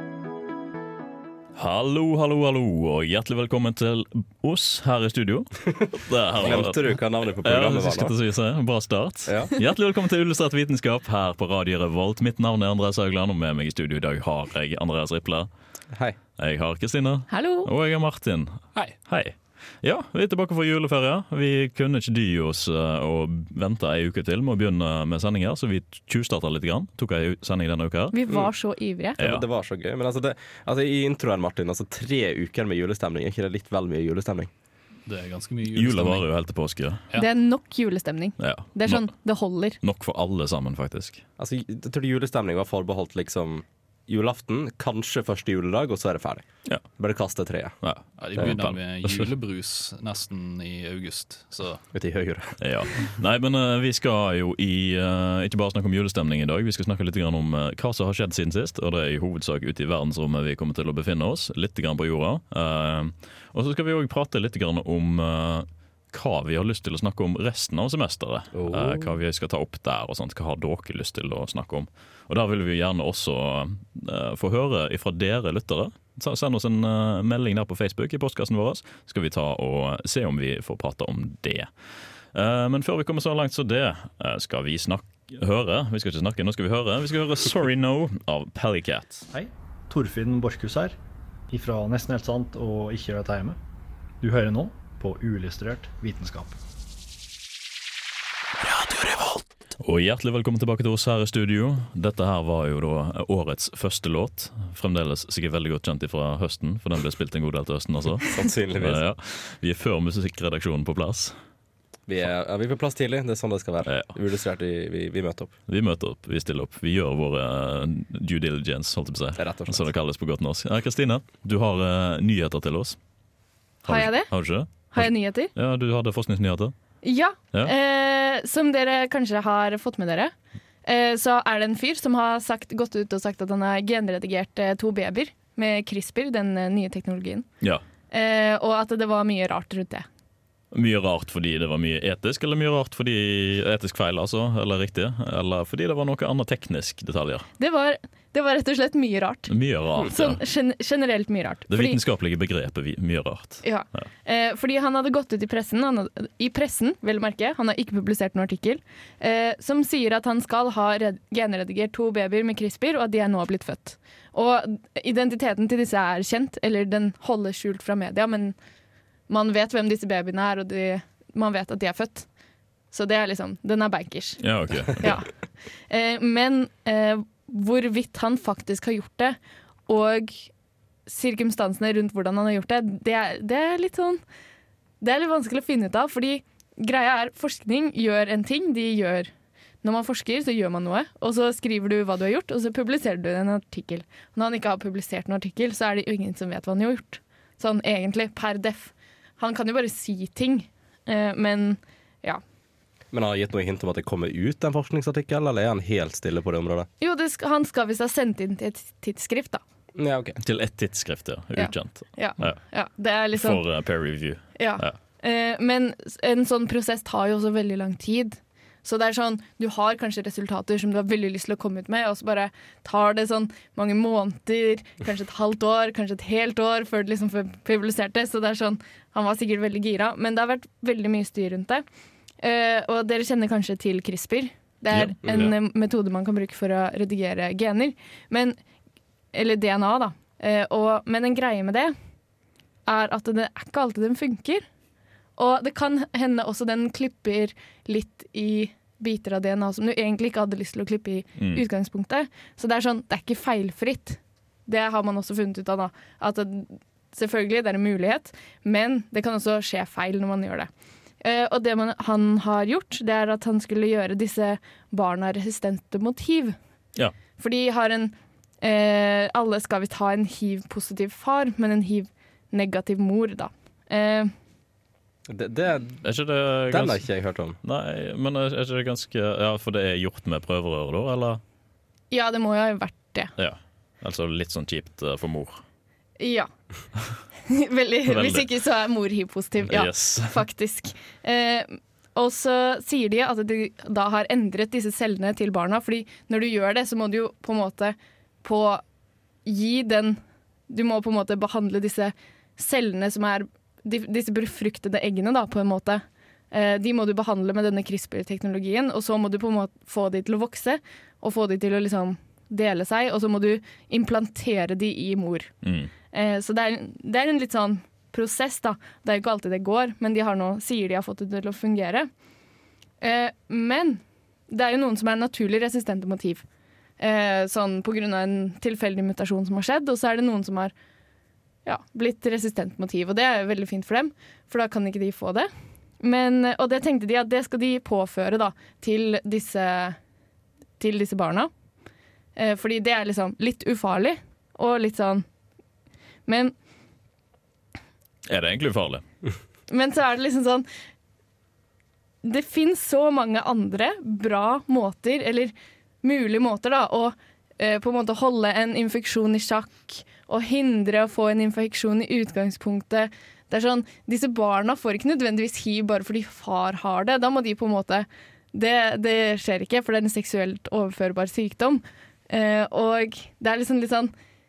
Hallo, hallo, hallo, og hjertelig velkommen til oss her i studio. Der har vi vært. Glemte du hva navnet på Ja, programmet jeg skulle til var nå? å si så. Bra start. Ja. Hjertelig velkommen til Illustrert vitenskap her på Radio Revolt. Mitt navn er Andreas Haugland, og med meg i studio i dag har jeg Andreas Riple. Hei. Jeg har Kristina. Hallo. Og jeg har Martin. Hei. Hei. Ja, vi er tilbake fra juleferie. Vi kunne ikke dy oss eh, å vente ei uke til med å begynne med sendinger, så vi tjuvstarta litt. Grann. Tok ei sending denne uka. her. Vi var så ivrige. Ja. Det var så gøy. Men altså, det, altså i introen, Martin, altså tre uker med julestemning, er ikke det litt vel mye julestemning? Det er ganske mye Jula varer jo helt til påske. Ja. Det er nok julestemning. Ja. Det er sånn, det holder. No- Nok for alle sammen, faktisk. Altså, jeg tror julestemning var forbeholdt liksom julaften, kanskje første juledag, og så er det ferdig. Ja. Bare kaste treet Ja. Ja, de begynner med julebrus nesten i august, så ut i høyre. Ja. Nei, men eh, vi skal jo i eh, ikke bare snakke om julestemning i dag. Vi skal snakke litt grann om eh, hva som har skjedd siden sist. Og det er i hovedsak ute i verdensrommet vi kommer til å befinne oss. Litt grann på jorda. Eh, og så skal vi òg prate litt grann om eh, hva vi har lyst til å snakke om resten av semesteret. Oh. Eh, hva vi skal ta opp der og sånt. Hva har dere lyst til å snakke om? Og der vil vi gjerne også eh, få høre ifra dere lyttere. Så Send oss en eh, melding der på Facebook i postkassen vår, så skal vi ta og se om vi får prate om det. Eh, Men før vi kommer så langt som det, eh, skal vi snakke høre. Vi skal ikke snakke, nå skal vi høre. Vi skal høre 'Sorry No' av Pellycat. Hei, Torfinn Borchhus her, ifra Nesten helt sant og Ikke gjør dette hjemme. Du hører nå på Uillustrert vitenskap. Og hjertelig velkommen tilbake til oss her i studio. Dette her var jo da årets første låt. Fremdeles sikkert veldig godt kjent fra høsten, for den ble spilt en god del til høsten, altså. Sannsynligvis. Ja, vi er før musikkredaksjonen på plass. Vi er, ja, vi er på plass tidlig. Det er sånn det skal være. Ja. Uillustrert, vi, vi, vi møter opp. Vi møter opp, vi stiller opp. Vi gjør våre eh, due diligence, holdt jeg på å si. Rett og slett. Som det kalles på godt norsk. Ja, Kristine, du har eh, nyheter til oss. Har jeg du- det? Har du ikke det? Har jeg nyheter? Ja, du hadde forskningsnyheter. Ja. Ja. Eh, som dere kanskje har fått med dere, eh, så er det en fyr som har sagt, gått ut og sagt at han har genredigert eh, to babyer med CRISPR, den eh, nye teknologien. Ja. Eh, og at det var mye rart rundt det. Mye rart fordi det var mye etisk, eller mye rart fordi etisk feil, altså, eller riktig. Eller fordi det var noe annet teknisk detaljer. Det var, det var rett og slett mye rart. Mye rart. Sånn ja. gen generelt mye rart. Det Fordi- vitenskapelige begrepet vi- mye rart. Ja. Eh, fordi han hadde gått ut i pressen, han hadde, i pressen, vel å merke, han har ikke publisert noen artikkel, eh, som sier at han skal ha red genredigert to babyer med CRISPR, og at de er nå blitt født. Og identiteten til disse er kjent, eller den holdes skjult fra media, men man vet hvem disse babyene er, og de, man vet at de er født. Så det er liksom, den er bankers. Ja, ok. ok. Ja. Eh, men eh, hvorvidt han faktisk har gjort det, og sirkumstansene rundt hvordan han har gjort det, det er, det er litt sånn Det er litt vanskelig å finne ut av, fordi greia er forskning gjør en ting. De gjør Når man forsker, så gjør man noe, og så skriver du hva du har gjort, og så publiserer du en artikkel. Når han ikke har publisert en artikkel, så er det jo ingen som vet hva han har gjort. Sånn egentlig, per def. Han kan jo bare si ting, eh, men ja. Men har han gitt noe hint om at det kommer ut en forskningsartikkel, eller er han helt stille på det området? Jo, det skal, han skal visst ha sendt inn til et tidsskrift, da. Ja, ok. Til ett tidsskrift, ja. Ja. Ukjent. Ja. Ja. ja det er liksom For eh, peer review. ja. ja. Eh, Men s- en sånn prosess tar jo også veldig lang tid. Så det er sånn, du har kanskje resultater som du har veldig lyst til å komme ut med, og så bare tar det sånn mange måneder, kanskje et halvt år, kanskje et helt år før det liksom får publisert det. Så det er sånn, han var sikkert veldig gira, men det har vært veldig mye styr rundt det. Eh, og dere kjenner kanskje til CRISPR. Det er Ja, en ja. eh, metode man kan bruke for å redigere gener. Men, eller DNA, da. Eh, og, men en greie med det er at det er ikke alltid den funker. Og det kan hende også den klipper litt i biter av DNA som du egentlig ikke hadde lyst til å klippe i Mm. utgangspunktet. Så det er sånn, det er ikke feilfritt. Det har man også funnet ut av, da. At det, selvfølgelig, det er en mulighet, men det kan også skje feil når man gjør det. Eh, og det man, han har gjort, det er at han skulle gjøre disse barna resistente mot hiv. Ja. For de har en eh, Alle skal visst ha en hiv-positiv far, men en hiv-negativ mor, da. Eh, Det, det, Er ikke det den har ganske ikke jeg hørt om. Nei, men er ikke det ganske Ja, for det er gjort med prøverør, da? Eller? ja, det må jo ha vært det. Ja. Altså litt sånn kjipt eh, for mor. Ja. Veldig. Hvis Veldig. ikke, så er mor hiv-positiv. Ja, Yes. faktisk. Eh, og så sier de at de da har endret disse cellene til barna, fordi når du gjør det, så må du jo på en måte på gi den Du må på en måte behandle disse cellene som er de, Disse befruktede eggene, da, på en måte. Eh, de må du behandle med denne CRISPR-teknologien, og så må du på en måte få de til å vokse, og få de til å liksom dele seg, og så må du implantere de i mor. Mm. Eh, så det er, det er en litt sånn prosess, da. Det er jo ikke alltid det går, men de har nå, sier de har fått det til å fungere. Eh, men det er jo noen som er naturlig resistente mot hiv. Eh, sånn på grunn av en tilfeldig mutasjon som har skjedd, og så er det noen som har ja, blitt resistent mot hiv, og det er jo veldig fint for dem, for da kan ikke de få det. Men, og det tenkte de at det skal de påføre da, til disse, til disse barna. Eh, fordi det er liksom litt ufarlig, og litt sånn Men Er det egentlig ufarlig? Men så er det liksom sånn Det fins så mange andre bra måter, eller mulige måter, da, å eh, på en måte holde en infeksjon i sjakk og hindre å få en infeksjon i utgangspunktet. Det er sånn, Disse barna får ikke nødvendigvis hiv bare fordi far har det. Da må de på en måte Det, det skjer ikke, for det er en seksuelt overførbar sykdom. Eh, og det er liksom litt sånn